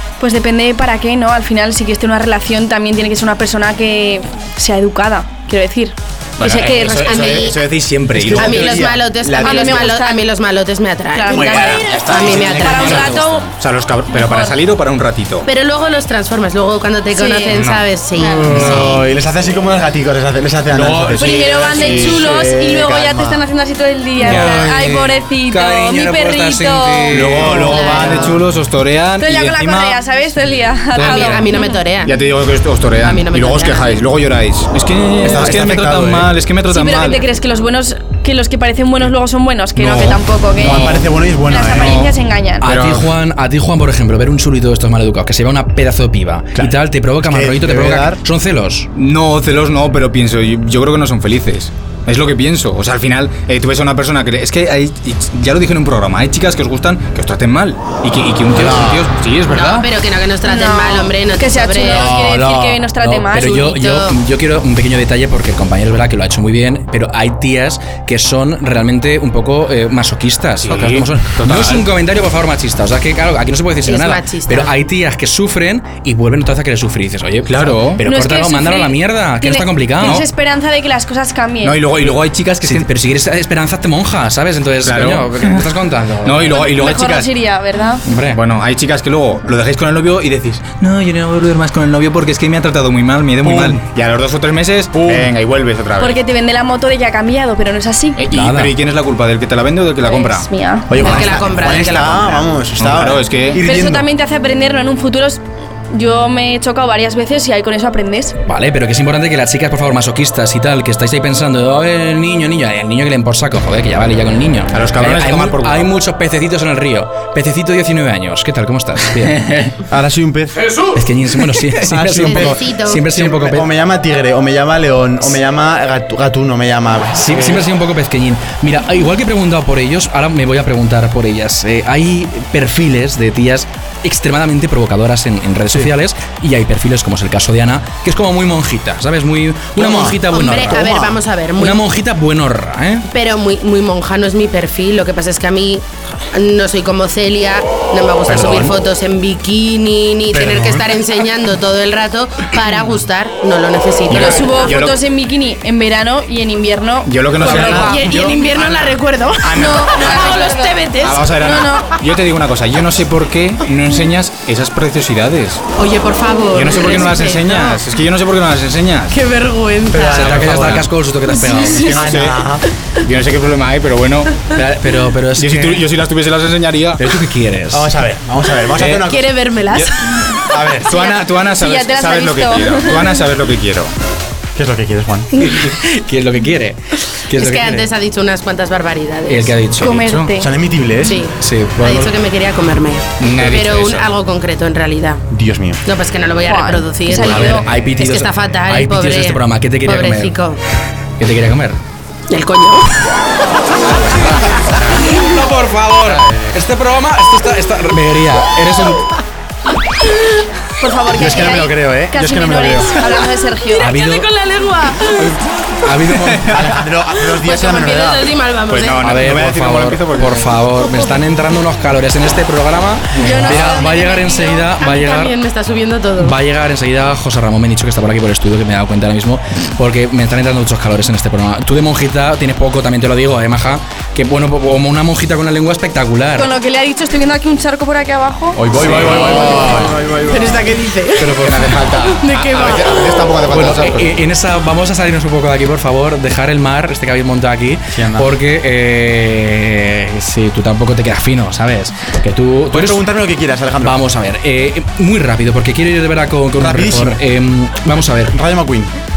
Pues depende para qué, ¿no? Al final, si quieres tener una relación, también tiene que ser una persona que sea educada, quiero decir. Eso hay que eh, eso- respetar. eso- A mí- eso- Eso decís siempre. Y luego- A mí los teoría, malotes, la a mí los teoría. malo- a mí los malotes me atraen. Claro, Muy bien, ya está. A mí me Para un atraen. rato. O sea, los cab- pero para salir o para un ratito. Pero luego los transformas, luego cuando te Sí. conocen, No. sabes, sí. No, y les hace así como los gaticos, les hace, les hace No, Pues análisis. sí, Primero van de sí, chulos sí, y luego ya calma. te están haciendo así todo el día. en Ya, plan, Ay, eh, pobrecito, cariño, mi no pues, puedo estar sin perrito. ti. Luego, luego van de chulos, os torean. Estoy y ya con la encima- correa, ¿sabes? Todo el día. A mí, a mí no me torean. Ya te digo que os- os torean. A mí no me y luego os torean. quejáis, luego lloráis. Es que, es Está- que está me afectado, tratan eh. mal, es que me Sí, tratan pero ¿qué mal. te crees? ¿Que los buenos, que los que parecen buenos luego son buenos? Que no, No. que tampoco, que No, parece bueno y es bueno, las eh. apariencias engañan. A Pero- ti, Juan, a ti, Juan, por ejemplo, ver un chulito de estos maleducados que se va una pedazo de piba y tal, te provoca mal que rollito, te de provoca. verdad- Son celos. No, celos no, pero pienso, yo, yo creo que no son felices. Es lo que pienso. O sea, al final, eh, tú ves a una persona que. le- Es que hay. y Ya lo dije en un programa, hay chicas que os gustan, que os traten mal. Y que, y que un tío. un tío- sí, es verdad. No, pero que no, que nos traten No, mal, hombre, no que te sea sobres. chulo. No quiere decir que nos trate mal, Pero yo, yo, Julito. yo quiero un pequeño detalle porque el compañero es verdad que lo ha hecho muy bien, pero hay tías que son realmente un poco eh, masoquistas. o cosas como son. total. No es un comentario, por favor, machista. O sea, que claro, aquí no se puede decir Es nada. machista. Pero hay tías que sufren y vuelven otra vez a querer sufrir. Y dices, oye, pues, Claro. Pero No es que córtalo, sufrir- mándalo a la mierda, que tiene- no está complicado. Tienes esperanza de que las cosas cambien. No, y luego, y luego hay chicas que. Sí, pero si quieres eh, esperanza, te monja, ¿sabes? Entonces, Claro. coño, ¿qué me estás contando? No, y luego, y luego hay Mejor chicas. nos iría, ¿verdad? Hombre. Bueno, hay chicas que luego lo dejáis con el novio y decís, no, yo no voy a volver más con el novio porque es que me ha tratado muy mal, me ha ido muy Pum. mal. Y a los dos o tres meses, venga, y vuelves otra vez. Porque te vende la moto de ya ha cambiado, pero no es así. Eh, y- Nada. pero ¿y quién es la culpa? ¿Del que te la vende o del que la compra? Es mía. Oye, El Juan, que la está- compra, Juan el que la está, compra. vamos, está. Claro, es que- Pero eso hirviendo. también te hace aprenderlo en un futuro. es- Yo me he chocado varias veces y ahí con eso aprendes. Vale, pero que es importante que las chicas, por favor, masoquistas y tal, que estáis ahí pensando, "Ay, el niño, niño, el niño que le den por saco, joder, que ya vale, ya con el niño. A los cabrones hay, a tomar mu- por culo. hay muchos pececitos en el río. Pececito 19 años, ¿qué tal? ¿Cómo estás? Bien. Ahora soy un pez. es que bueno, sí, siempre ha sido un poco. Pececito. Siempre ha sido un poco O pe- me llama tigre, o me llama león, o me llama gatu- gatuno, me llama. Sí, siempre ha sido un poco pezqueñín. Mira, igual que he preguntado por ellos, ahora me voy a preguntar por ellas. Eh, hay perfiles de tías extremadamente provocadoras en, en redes sociales y hay perfiles, como es el caso de Ana, que es como muy monjita, ¿sabes? Muy, una Toma. monjita buenorra. Hombre, a ver, vamos a ver. Muy, Una monjita buenorra, ¿eh? pero muy, muy monja no es mi perfil. Lo que pasa es que a mí no soy como Celia, no me gusta Perdón. subir fotos en bikini ni tener que estar enseñando todo el rato para gustar. No lo necesito. Yo Yo- subo yo lo- fotos en bikini en verano y en invierno. Yo lo que no con sé- ropa. Ah, Y en- y yo- en invierno la recuerdo. no, no hago los TBTs. Ah, vamos a ver, Ana. No, no. Yo te digo una cosa, yo no sé por qué no enseñas esas preciosidades. Oye, por favor. Yo no sé por qué no las respeta. enseñas. Es que yo no sé por qué no las enseñas. Qué vergüenza. Se te ha caído hasta el casco del susto que te has pegado. Yo no, sé, yo no sé qué problema hay, pero bueno. Pero, pero, pero es Yo si, que- tú- yo si las tuviese las enseñaría. ¿Pero tú qué quieres? Vamos a ver, vamos a ver, vamos a Eh, hacer una cosa. Quiere vérmelas. A ver, Tú, Ana, tú, Ana, sí, ya sabes, te las sabes he lo que visto. quiero. Tú, Ana, sabes lo que quiero. ¿qué es lo que quieres, Juan? ¿Qué es lo que quiere? ¿Qué Es lo que quiere? Eh, antes ha dicho unas cuantas barbaridades. El que ha dicho. Comerte. Son ¿eh? emitibles. Sí. Sí, Ha bueno. dicho que me quería comerme. No he dicho pero un- eso. algo concreto en realidad. Dios mío. No, pues que no lo voy a Juan, reproducir. que se ha A ver, ido. hay pitidos. Es que está fatal, Hay pitidos pobre. en este programa. ¿Qué te quería comer? Pobrecico. ¿Qué te quería comer? El coño. No, por favor. Este programa, esto está, está Vería, eres un Por favor, que es que no me lo creo, ¿eh? Yo Casi es que no me lo menores, Hablando de Sergio. ha habido la lengua. ha habido mon- Alejandro, hace dos días Pues era como menor de empiezo edad. así, mal vamos, Pues ¿eh? no, a voy ver, a por decir cómo lo favor, empiezo porque- por favor, me están entrando unos calores en este programa. Yo no sé Mira, dónde va a me he llegar metido. enseguida, va a mí llegar También me está subiendo todo. Va a llegar enseguida José Ramón me ha dicho que está por aquí por el estudio, que me he dado cuenta ahora mismo, porque me están entrando muchos calores en este programa. Tú de monjita tienes poco, también te lo digo, eh, maja, que bueno, po- como una monjita con la lengua espectacular. Con lo que le ha dicho, estoy viendo aquí un charco por aquí abajo. Hoy voy, voy, voy, voy, voy, voy, voy. ¿Pero esta qué dice? Pero por hace falta. ¿De Ah, qué va? A veces- a veces tampoco hace falta Bueno, esas eh, cosas. eh, en esa vamos a salirnos un poco de aquí, por favor, dejar el mar, este que habéis montado aquí, Sí, anda. porque eh, si tú tampoco te quedas fino, ¿sabes? Que tú, tú Puedes eres preguntarme lo que quieras, Alejandro. Vamos a ver, eh, muy rápido, porque quiero ir de verdad con, con un Rapidísimo. report. Em, vamos a ver, Radio McQueen.